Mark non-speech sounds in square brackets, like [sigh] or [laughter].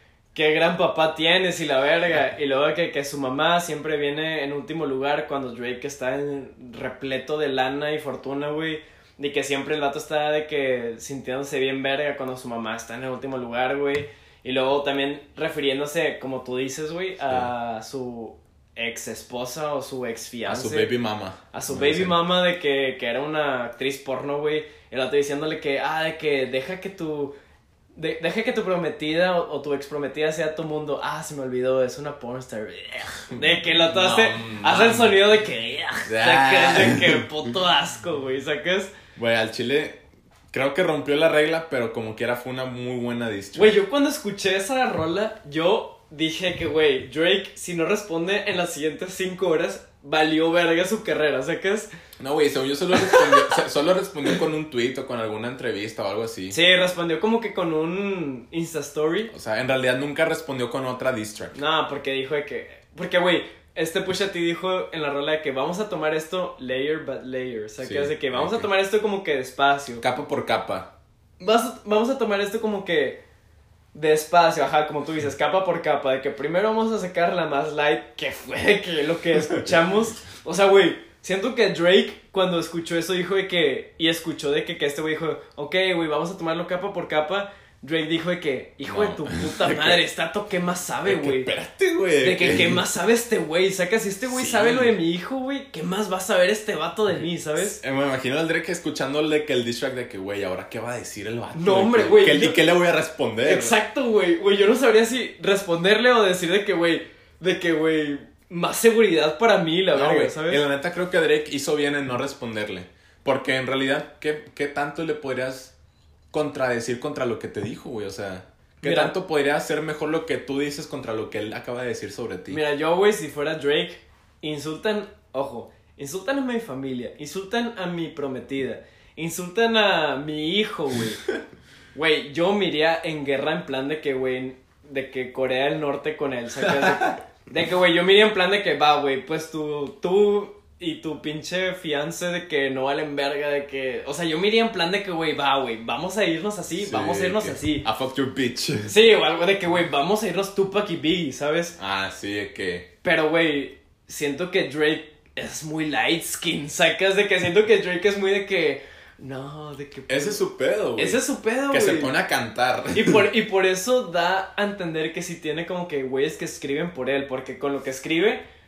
qué gran papá tienes y la verga y luego de que, que su mamá siempre viene en último lugar cuando Drake está en- repleto de lana y fortuna, güey. De que siempre el vato está de que sintiéndose bien verga cuando su mamá está en el último lugar, güey. Y luego también refiriéndose, como tú dices, güey, a su ex esposa o su ex A fiance. su baby mama. A su Como baby dicen. mama de que, que era una actriz porno, güey. El otro diciéndole que, ah, de que deja que tu. de- deja que tu prometida o, o tu ex prometida sea tu mundo. Ah, se me olvidó, es una pornstar. [laughs] De que el otro No hace, hace el mames. sonido de que. Ah. sacas [laughs] De que puto asco, güey. Sacas. Güey, al chile creo que rompió la regla, pero como quiera fue una muy buena diss track. Güey, yo cuando escuché esa rola, yo dije que, güey, Drake, si no responde en las siguientes cinco horas, valió verga su carrera. Sacas. No, güey, según yo solo respondió, [laughs] se- solo respondió con un tweet o con alguna entrevista o algo así. Sí, respondió como que con un Insta Story. O sea, en realidad nunca respondió con otra diss track. No, porque dijo de que. Porque, güey, este Pusha T dijo en la rola de que vamos a tomar esto layer by layer. O sea, Sí, que es de que vamos ok. a tomar esto como que despacio. Capa por capa. Vas a- vamos a tomar esto como que despacio, ajá, como tú dices, capa por capa. De que primero vamos a sacar la más light, que fue de que lo que escuchamos. O sea, güey, siento que Drake cuando escuchó eso dijo de que. Y escuchó de que, que este güey dijo, ok, güey, vamos a tomarlo capa por capa. Drake dijo de que, hijo de No. tu [laughs] puta madre, está toque más sabe, De que, güey. Espérate, güey. De [laughs] que, ¿qué más sabe este güey? Saca, si este güey Sí. sabe lo de mi hijo, güey, ¿qué más va a saber este vato de mí, sabes? Eh, me imagino al Drake escuchándole que el diss track de que, güey, ahora qué va a decir el vato. No, De hombre, que- güey, ¿qué- yo- ¿Y qué le voy a responder? Exacto, güey. Güey, yo no sabría si responderle o decir de que, güey, de que, güey, más seguridad para mí, la No, verga, güey. ¿sabes? Y la neta creo que Drake hizo bien en no responderle. Porque en realidad, ¿qué, qué tanto le podrías contradecir contra lo que te dijo, güey? O sea, ¿qué Mira. tanto podría ser mejor lo que tú dices contra lo que él acaba de decir sobre ti? Mira, yo, güey, si fuera Drake, insultan, ojo, insultan a mi familia, insultan a mi prometida, insultan a mi hijo, güey. [laughs] Güey, yo me iría en guerra en plan de que, güey, de que Corea del Norte con él, sacas de, de que, güey, yo me iría en plan de que va, güey, pues tú, tú y tu pinche fiance de que no valen verga, de que. O sea, yo me iría en plan de que, güey, va, güey, vamos a irnos así, vamos a irnos que- así. I fucked your [laughs] bitch. Sí, o algo de que, güey, vamos a irnos Tupac y Biggie, ¿sabes? Ah, sí, de que. Pero, güey, siento que Drake es muy light skin, sacas de que siento que Drake es muy de que. No, de que. Ese es su pedo, güey. Ese es su pedo, Que se güey. pone a cantar. Y por, y por eso da a entender que sí tiene como que güeyes que escriben por él, porque con lo que escribe